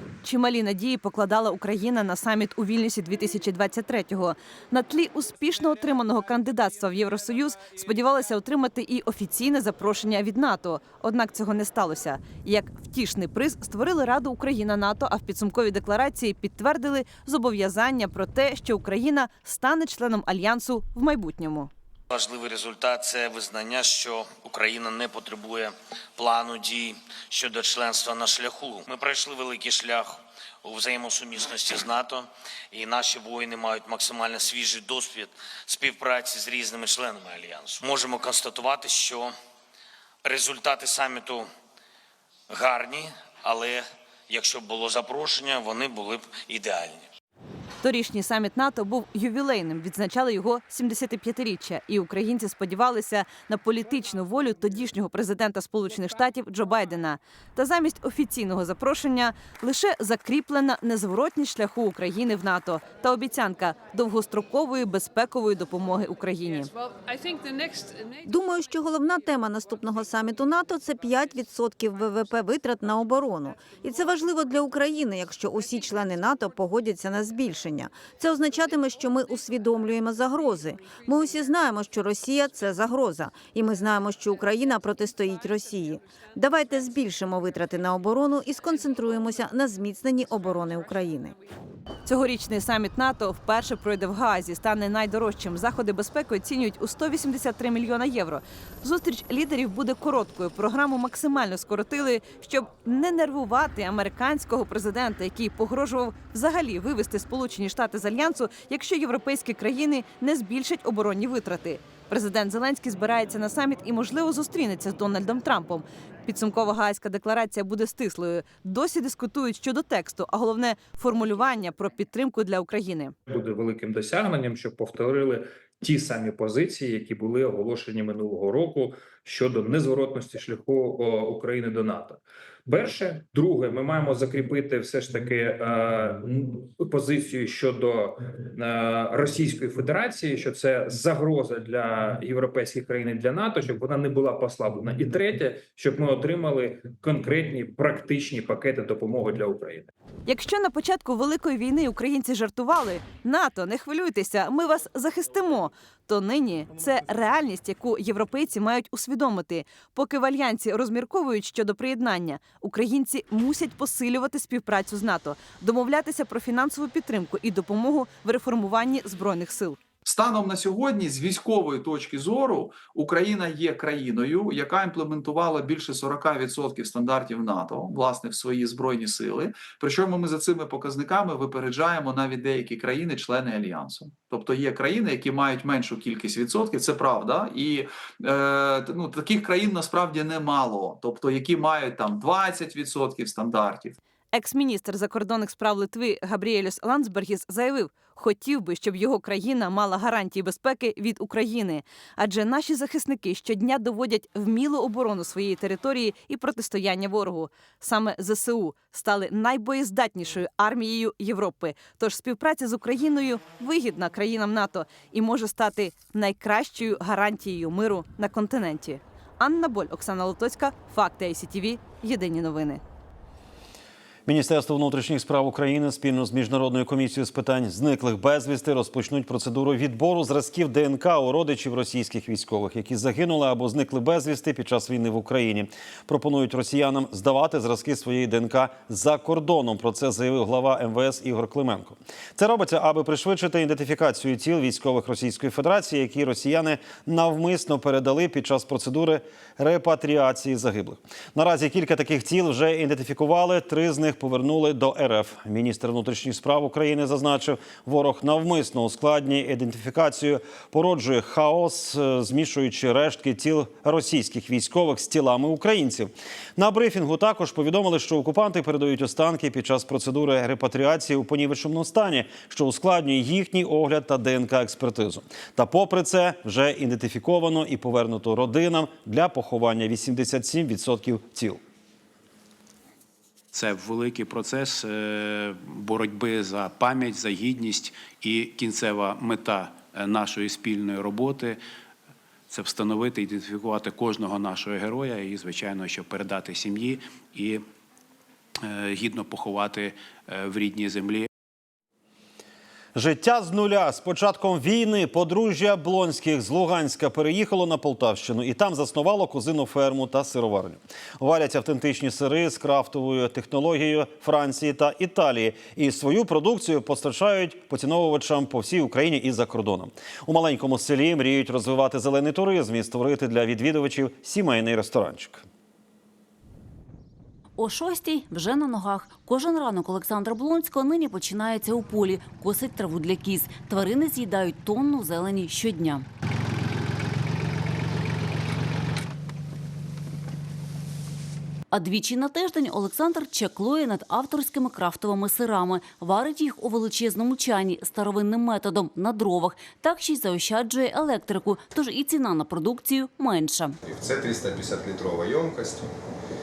Чималі надії покладала Україна на саміт у Вільнюсі 2023-го. На тлі успішно отриманого кандидатства в Євросоюз сподівалися отримати і офіційне запрошення від НАТО. Однак цього не сталося. Як втішний приз створили Раду Україна НАТО, а в підсумковій декларації підтвердили зобов'язання про те, що Україна стане членом альянсу в майбутньому. Важливий результат це визнання, що Україна не потребує плану дій щодо членства на шляху. Ми пройшли великий шлях у взаємосумісності з НАТО, і наші воїни мають максимально свіжий досвід співпраці з різними членами альянсу. Можемо констатувати, що результати саміту гарні, але якщо б було запрошення, вони були б ідеальні. Торішній саміт НАТО був ювілейним. Відзначали його 75-річчя. І українці сподівалися на політичну волю тодішнього президента Сполучених Штатів Джо Байдена. Та замість офіційного запрошення лише закріплена незворотність шляху України в НАТО та обіцянка довгострокової безпекової допомоги Україні. Думаю, що головна тема наступного саміту НАТО це 5% ВВП витрат на оборону, і це важливо для України, якщо усі члени НАТО погодяться на збільшення. Це означатиме, що ми усвідомлюємо загрози. Ми усі знаємо, що Росія це загроза, і ми знаємо, що Україна протистоїть Росії. Давайте збільшимо витрати на оборону і сконцентруємося на зміцненні оборони України. Цьогорічний саміт НАТО вперше пройде в Гаазі, стане найдорожчим. Заходи безпеки оцінюють у 183 мільйона євро. Зустріч лідерів буде короткою. Програму максимально скоротили, щоб не нервувати американського президента, який погрожував взагалі вивести Сполучені Штати з альянсу, якщо європейські країни не збільшать оборонні витрати. Президент Зеленський збирається на саміт і, можливо, зустрінеться з Дональдом Трампом. Підсумкова гаазька декларація буде стислою. Досі дискутують щодо тексту, а головне формулювання про підтримку для України. Буде великим досягненням, щоб повторили ті самі позиції, які були оголошені минулого року щодо незворотності шляху України до НАТО. Перше, друге, ми маємо закріпити все ж таки е, позицію щодо е, Російської Федерації, що це загроза для європейських країн і для НАТО, щоб вона не була послаблена. І третє, щоб ми отримали конкретні практичні пакети допомоги для України. Якщо на початку великої війни українці жартували НАТО, не хвилюйтеся, ми вас захистимо. То нині це реальність, яку європейці мають усвідомити. Поки в альянсі розмірковують щодо приєднання, українці мусять посилювати співпрацю з НАТО, домовлятися про фінансову підтримку і допомогу в реформуванні збройних сил. Станом на сьогодні, з військової точки зору, Україна є країною, яка імплементувала більше 40% стандартів НАТО власне в свої збройні сили. Причому ми за цими показниками випереджаємо навіть деякі країни-члени альянсу. Тобто є країни, які мають меншу кількість відсотків, це правда, і е, ну таких країн насправді немало, тобто які мають там 20% стандартів. Екс-міністр закордонних справ Литви Габріелюс Ландсбергіс заявив, хотів би, щоб його країна мала гарантії безпеки від України, адже наші захисники щодня доводять вмілу оборону своєї території і протистояння ворогу. Саме ЗСУ стали найбоєздатнішою армією Європи. Тож співпраця з Україною вигідна країнам НАТО і може стати найкращою гарантією миру на континенті. Анна Боль, Оксана Лотоцька, Факти ICTV, Єдині новини. Міністерство внутрішніх справ України спільно з міжнародною комісією з питань зниклих безвісти розпочнуть процедуру відбору зразків ДНК у родичів російських військових, які загинули або зникли безвісти під час війни в Україні. Пропонують росіянам здавати зразки своєї ДНК за кордоном. Про це заявив глава МВС Ігор Клименко. Це робиться, аби пришвидшити ідентифікацію тіл військових Російської Федерації, які росіяни навмисно передали під час процедури репатріації загиблих. Наразі кілька таких тіл вже ідентифікували. Три з них повернули до РФ. Міністр внутрішніх справ України зазначив, ворог навмисно ускладнює ідентифікацію, породжує хаос, е, змішуючи рештки тіл російських військових з тілами українців. На брифінгу також повідомили, що окупанти передають останки під час процедури репатріації у понівеченому стані, що ускладнює їхній огляд та ДНК експертизу. Та попри це вже ідентифіковано і повернуто родинам для поховання 87% тіл. Це великий процес е, боротьби за пам'ять, за гідність і кінцева мета е, нашої спільної роботи. Це встановити, ідентифікувати кожного нашого героя і, звичайно, щоб передати сім'ї і е, гідно поховати в рідній землі. Життя з нуля з початком війни подружжя Блонських з Луганська переїхало на Полтавщину і там заснувало козину ферму та сироварню. Варять автентичні сири з крафтовою технологією Франції та Італії і свою продукцію постачають поціновувачам по всій Україні і за кордоном. У маленькому селі мріють розвивати зелений туризм і створити для відвідувачів сімейний ресторанчик. О шостій вже на ногах. Кожен ранок Олександра Блонського нині починається у полі, косить траву для кіз. Тварини з'їдають тонну зелені щодня. А двічі на тиждень Олександр чеклує над авторськими крафтовими сирами, варить їх у величезному чані старовинним методом на дровах. Так ще й заощаджує електрику, тож і ціна на продукцію менша. Це 350 літрова ємкость.